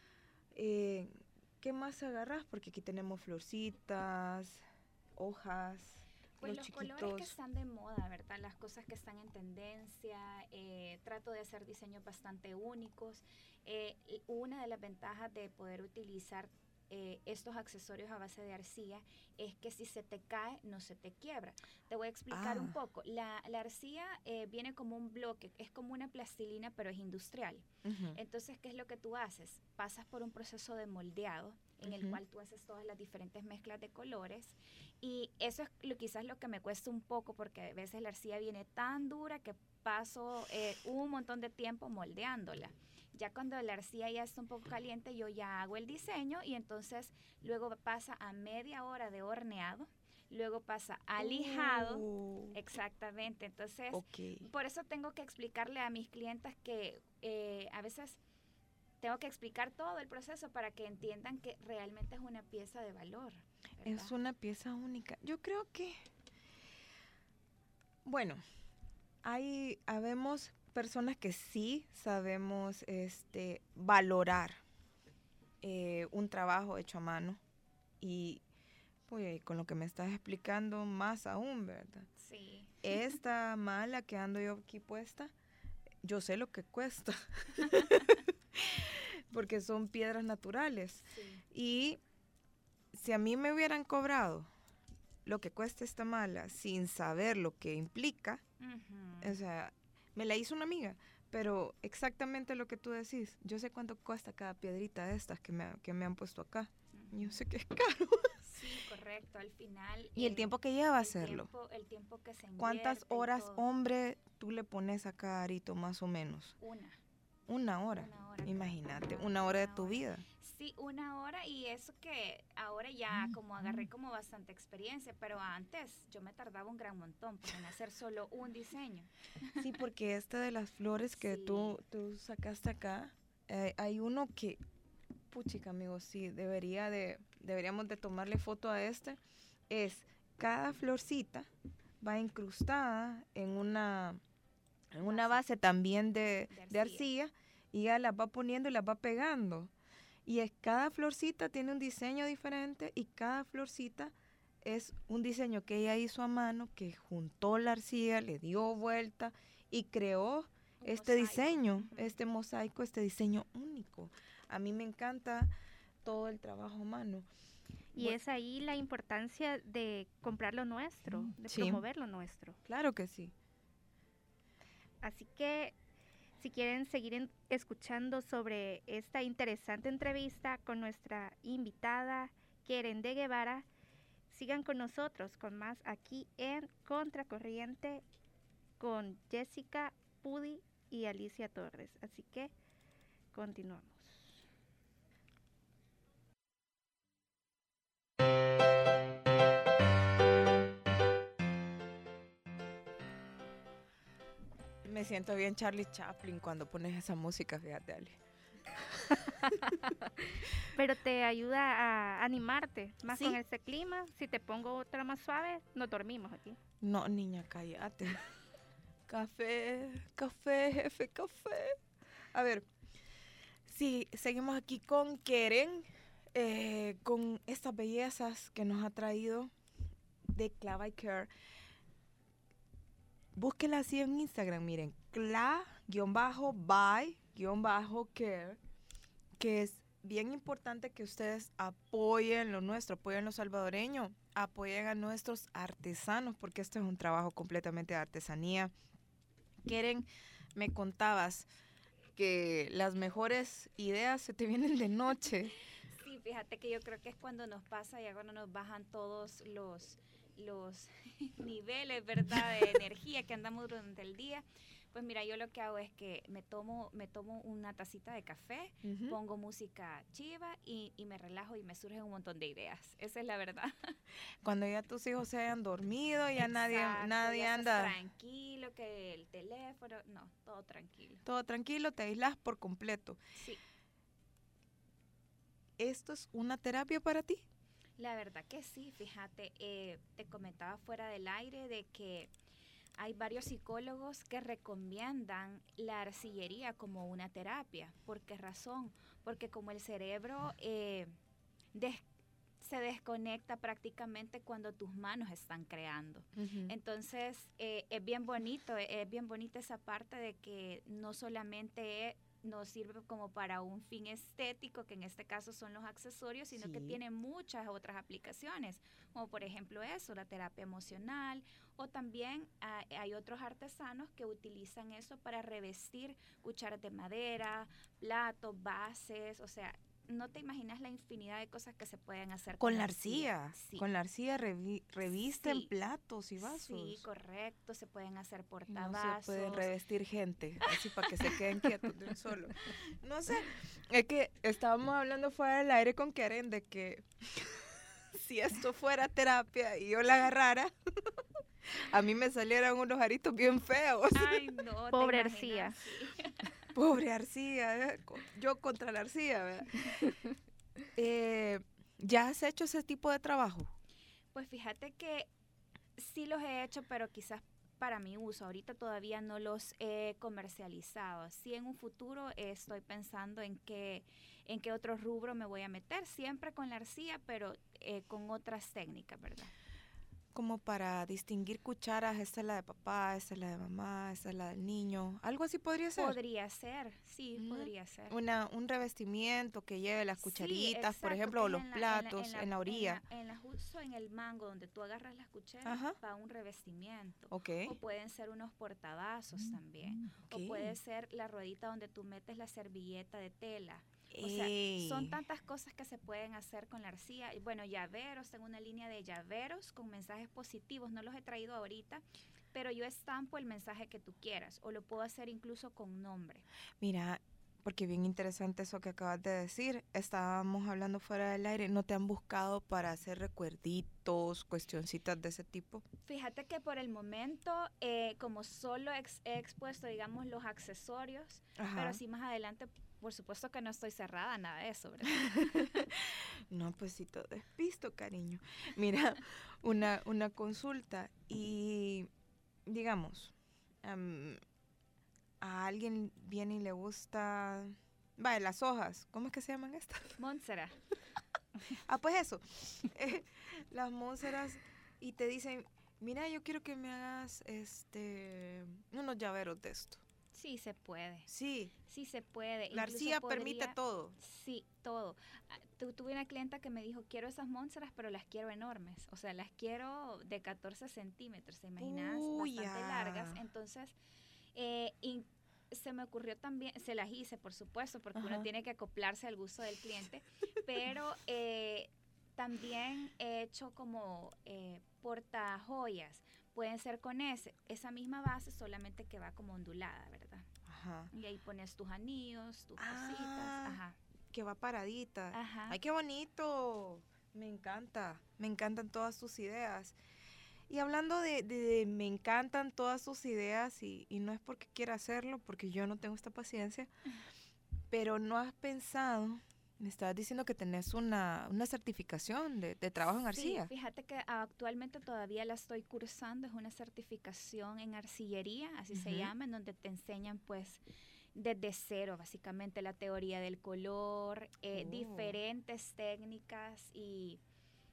eh, ¿Qué más agarras? Porque aquí tenemos florcitas, hojas. Pues los, colores que están de moda, ¿verdad? Las cosas que están en tendencia. Eh, trato de hacer diseños bastante únicos. Eh, una de las ventajas de poder utilizar eh, estos accesorios a base de arcilla es que si se te cae no se te quiebra. Te voy a explicar un ah. poco. La, arcilla eh, viene como un bloque, es como una plastilina pero es industrial. Entonces, ¿qué es lo que tú haces? Pasas por un proceso de moldeado en el cual tú haces todas las diferentes mezclas de colores y eso es lo, quizás lo que me cuesta un poco porque a veces la arcilla viene tan dura que paso eh, un montón de tiempo moldeándola. Ya cuando la arcilla ya está un poco caliente, yo ya hago el diseño y entonces luego pasa a media hora de horneado. Luego pasa a lijado. Uh. exactamente. Entonces, por eso tengo que explicarle a mis clientes que eh, a veces tengo que explicar todo el proceso para que entiendan que realmente es una pieza de valor. Es una pieza única. Yo creo que, bueno, hay, habemos personas que sí sabemos este, valorar eh, un trabajo hecho a mano y con lo que me estás explicando, más aún, ¿verdad? Sí. Esta mala que ando yo aquí puesta, yo sé lo que cuesta. Porque son piedras naturales. Sí. Y si a mí me hubieran cobrado lo que cuesta esta mala sin saber lo que implica, o sea, me la hizo una amiga, pero exactamente lo que tú decís, yo sé cuánto cuesta cada piedrita de estas que me, que me han puesto acá. Yo sé que es caro. Sí, correcto. Al final. Y el tiempo que lleva el hacerlo. tiempo- el tiempo que se ¿Cuántas invierte horas, hombre, tú le pones a cada arito más o menos? Una. Una hora. Una hora. Imagínate, una hora de tu vida. Sí, una hora y eso que ahora ya como agarré como bastante experiencia, pero antes yo me tardaba un gran montón en hacer solo un diseño. Sí, porque esta de las flores que tú, tú sacaste acá, eh, hay uno que, puchica, amigo, sí, debería de, deberíamos de tomarle foto a este. Es cada florcita va incrustada en una, una base también de, arcilla y ya las va poniendo y las va pegando. Y es cada florcita tiene un diseño diferente y cada florcita es un diseño que ella hizo a mano, que juntó la arcilla, le dio vuelta y creó Un este mosaico. diseño, este mosaico, este diseño único. A mí me encanta todo el trabajo a mano. Y es ahí la importancia de comprar lo nuestro, de Sí. promover lo nuestro. Claro que sí. Así que si quieren seguir escuchando sobre esta interesante entrevista con nuestra invitada Keren de Guevara, sigan con nosotros con más aquí en Contracorriente con Jessica Pudi y Alicia Torres. Así que continuamos. Me siento bien Charlie Chaplin cuando pones esa música, fíjate, Ale. Pero te ayuda a animarte más con Sí. este clima. Si te pongo otra más suave, nos dormimos aquí. No, niña, cállate. café, café, jefe, café. A ver, sí, seguimos aquí con Keren, eh, con estas bellezas que nos ha traído de Clava y Care. Búsquela así en Instagram, miren, cla-by-care, que es bien importante que ustedes apoyen lo nuestro, apoyen lo salvadoreño, apoyen a nuestros artesanos, porque esto es un trabajo completamente de artesanía. Quieren, me contabas que las mejores ideas se te vienen de noche. Sí, fíjate que yo creo que es cuando nos pasa ya cuando nos bajan todos los los niveles, ¿verdad? De energía que andamos durante el día. Pues mira, yo lo que hago es que me tomo, me tomo una tacita de café, pongo música chiva y, y me relajo y me surgen un montón de ideas. Esa es la verdad. Cuando ya tus hijos se hayan dormido, ya nadie, Exacto, nadie ya estás anda Tranquilo, que el teléfono, no, todo tranquilo. todo tranquilo, te aislas por completo. Sí, ¿Esto es una terapia para ti? La verdad que sí, fíjate, eh, te comentaba fuera del aire de que hay varios psicólogos que recomiendan la arcillería como una terapia. ¿Por qué razón? Porque como el cerebro eh, des- se desconecta prácticamente cuando tus manos están creando. Entonces, eh, es bien bonito, eh, es bien bonita esa parte de que no solamente nos sirve como para un fin estético, que en este caso son los accesorios, sino que tiene muchas otras aplicaciones, como por ejemplo eso, la terapia emocional, o también ah, hay otros artesanos que utilizan eso para revestir cucharas de madera, platos, bases, o sea, no te imaginas la infinidad de cosas que se pueden hacer Con la arcilla. Sí. Con la arcilla revi- revisten Sí. platos y vasos. Sí, correcto, se pueden hacer Y No portavasos. se pueden revestir gente, así para que se queden quietos de un solo. No sé, es que estábamos hablando fuera del aire con Karen de que si esto fuera terapia y yo la agarrara, a mí me salieran unos aritos bien feos. Ay, no. ¿te Pobre arcilla. Pobre arcilla, ¿eh? Co- yo contra la arcilla, ¿verdad? Eh, ¿Ya has hecho ese tipo de trabajo? Pues fíjate que sí los he hecho, pero quizás para mi uso. Ahorita todavía no los he comercializado. Sí en un futuro estoy pensando en que en qué otro rubro me voy a meter, siempre con la arcilla, pero eh, con otras técnicas, ¿verdad? Como para distinguir cucharas, esta es la de papá, esta es la de mamá, esta es la del niño. Algo así podría ser. Podría ser, sí, podría ser. Una, un revestimiento que lleve las cucharitas, por ejemplo, o los platos en la, orilla. En, la, justo en el mango donde tú agarras las cucharas va un revestimiento. O pueden ser unos portavasos también. O puede ser la ruedita donde tú metes la servilleta de tela. O sea, son tantas cosas que se pueden hacer con la arcilla. Bueno, llaveros, tengo una línea de llaveros con mensajes positivos, no los he traído ahorita, pero yo estampo el mensaje que tú quieras o lo puedo hacer incluso con nombre. Mira, porque bien interesante eso que acabas de decir. Estábamos hablando fuera del aire. ¿No te han buscado para hacer recuerditos, cuestioncitas de ese tipo? Fíjate que por el momento, eh, como solo he expuesto, digamos, los accesorios, pero así más adelante por supuesto que no estoy cerrada nada de eso, ¿verdad? no, pues sí, todo es visto, cariño. Mira, una, una consulta y, digamos, a alguien viene y le gusta, vaya, las hojas, ¿cómo es que se llaman estas? Montserrat. ah, pues eso, eh, las Montserrat y te dicen, mira, yo quiero que me hagas este unos llaveros de esto. Sí, se puede. Sí. Sí, se puede. La arcilla permite todo. Sí, todo. Ah, tuve una clienta que me dijo, quiero esas monstras, pero las quiero enormes. O sea, las quiero de 14 centímetros, ¿se imaginas? Bastante largas. Entonces, eh, se me ocurrió también, se las hice, por supuesto, porque uno tiene que acoplarse al gusto del cliente, pero eh, también he hecho como eh, portajoyas pueden ser con ese, esa misma base, solamente que va como ondulada, ¿verdad? Ajá. Y ahí pones tus anillos, tus cositas. Ah, Ajá. Que va paradita. Ajá. Ay, qué bonito. Me encanta. Me encantan todas tus ideas. Y hablando de, me encantan todas tus ideas y, y, no es porque quiera hacerlo, porque yo no tengo esta paciencia, pero no has pensado me estabas diciendo que tenés una, certificación de, trabajo en arcilla. Sí, fíjate que actualmente todavía la estoy cursando, es una certificación en arcillería, así se llama, en donde te enseñan pues desde cero básicamente la teoría del color, eh, oh. diferentes técnicas y